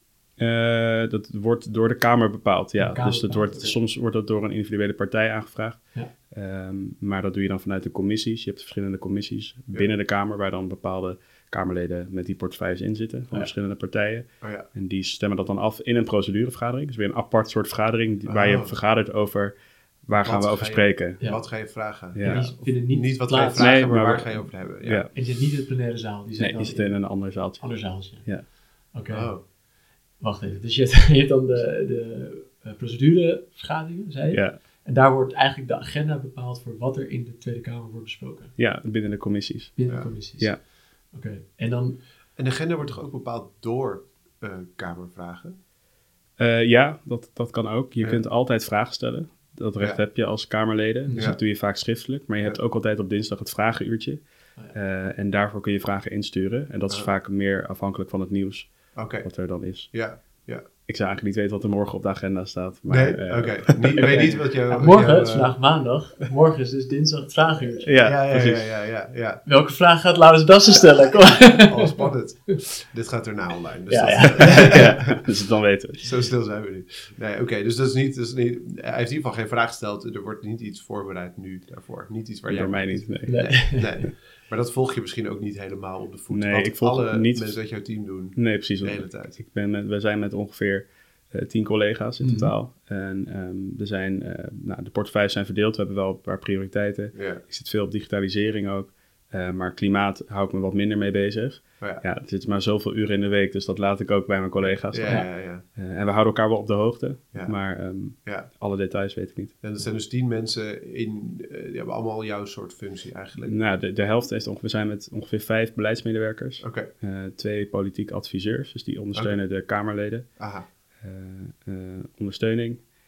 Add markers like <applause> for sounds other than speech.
eh, dat wordt door de Kamer bepaald, ja. De Kamer dus dat bepaalt, wordt, oké. soms wordt dat door een individuele partij aangevraagd. Ja. Ehm, maar dat doe je dan vanuit de commissies. Je hebt verschillende commissies binnen de Kamer, waar dan bepaalde Kamerleden met die portefeuilles in zitten van ja. verschillende partijen. Oh ja. En die stemmen dat dan af in een procedurevergadering. Dus weer een apart soort vergadering die- waar je Oh. vergadert over waar gaan we ga over je- spreken. Ja. Wat ga je vragen? Ja. En die vinden niet, Niet wat ga je plaats. vragen, Nee, maar, maar waar we- ga je over hebben. ja. En die zit niet in de plenaire zaal. Die zit Nee, dan die zitten in een ander zaaltje. een ander zaaltje. Ja. Oké, Oh, wacht even. Dus je hebt, <laughs> je hebt dan de, de eh, procedurevergaderingen, zei je? Ja, En daar wordt eigenlijk de agenda bepaald voor wat er in de Tweede Kamer wordt besproken. ja, binnen de commissies. Binnen Ja. de commissies. Ja. Oké, en dan en de agenda wordt toch ook bepaald door eh, Kamervragen? Eh, ja, dat, dat kan ook. Je Ja. kunt altijd vragen stellen. Dat recht Ja. heb je als Kamerleden. Dus Ja. dat doe je vaak schriftelijk. Maar je Ja. hebt ook altijd op dinsdag het vragenuurtje. Oh ja. Eh, en daarvoor kun je vragen insturen. En dat is Ja. vaak meer afhankelijk van het nieuws Oké, wat er dan is. ja. Ik zou eigenlijk niet weten wat er morgen op de agenda staat. Maar, Nee, eh, oké. <laughs> Niet- Ik weet niet wat je... Ja, wat morgen, je, het is eh, vandaag maandag. Morgen is dus dinsdag het vragenuurtje. Ja, Ja, ja, ja, precies. ja, ja, ja. Welke vraag gaat Laurens Dassen stellen? Kom. Al spannend. Dit gaat erna online. Dus Ja, dat- Ja, <laughs> dus het dan weten we. Zo stil zijn we nu. Nee, oké. dus dat is niet, dat is niet... Hij heeft in ieder geval geen vraag gesteld. Er wordt niet iets voorbereid nu daarvoor. Niet iets waar Door jij... mij niet, nee. Nee. Nee. Maar dat volg je misschien ook niet helemaal op de voet. Nee, wat ik volg alle niet- mensen uit jouw team doen Nee, precies. de hele tijd. Ik ben met, we zijn met ongeveer eh, tien collega's in Mhm. totaal. En ehm, er zijn, eh, nou, de portefeuilles zijn verdeeld. We hebben wel een paar prioriteiten. Ja, Ik zit veel op digitalisering ook. Eh, maar klimaat hou ik me wat minder mee bezig. maar ja. Ja, er zitten maar zoveel uren in de week, dus dat laat ik ook bij mijn collega's. Ja, ja, ja, ja. Eh, en we houden elkaar wel op de hoogte, Ja. maar ehm, ja. alle details weet ik niet. En dat zijn dus tien mensen in... eh, die hebben allemaal jouw soort functie eigenlijk. Nou, de, de helft heeft ongeveer, we zijn met ongeveer vijf beleidsmedewerkers, Oké, eh, twee politiek adviseurs, dus die ondersteunen de Kamerleden, aha. eh, eh, ondersteuning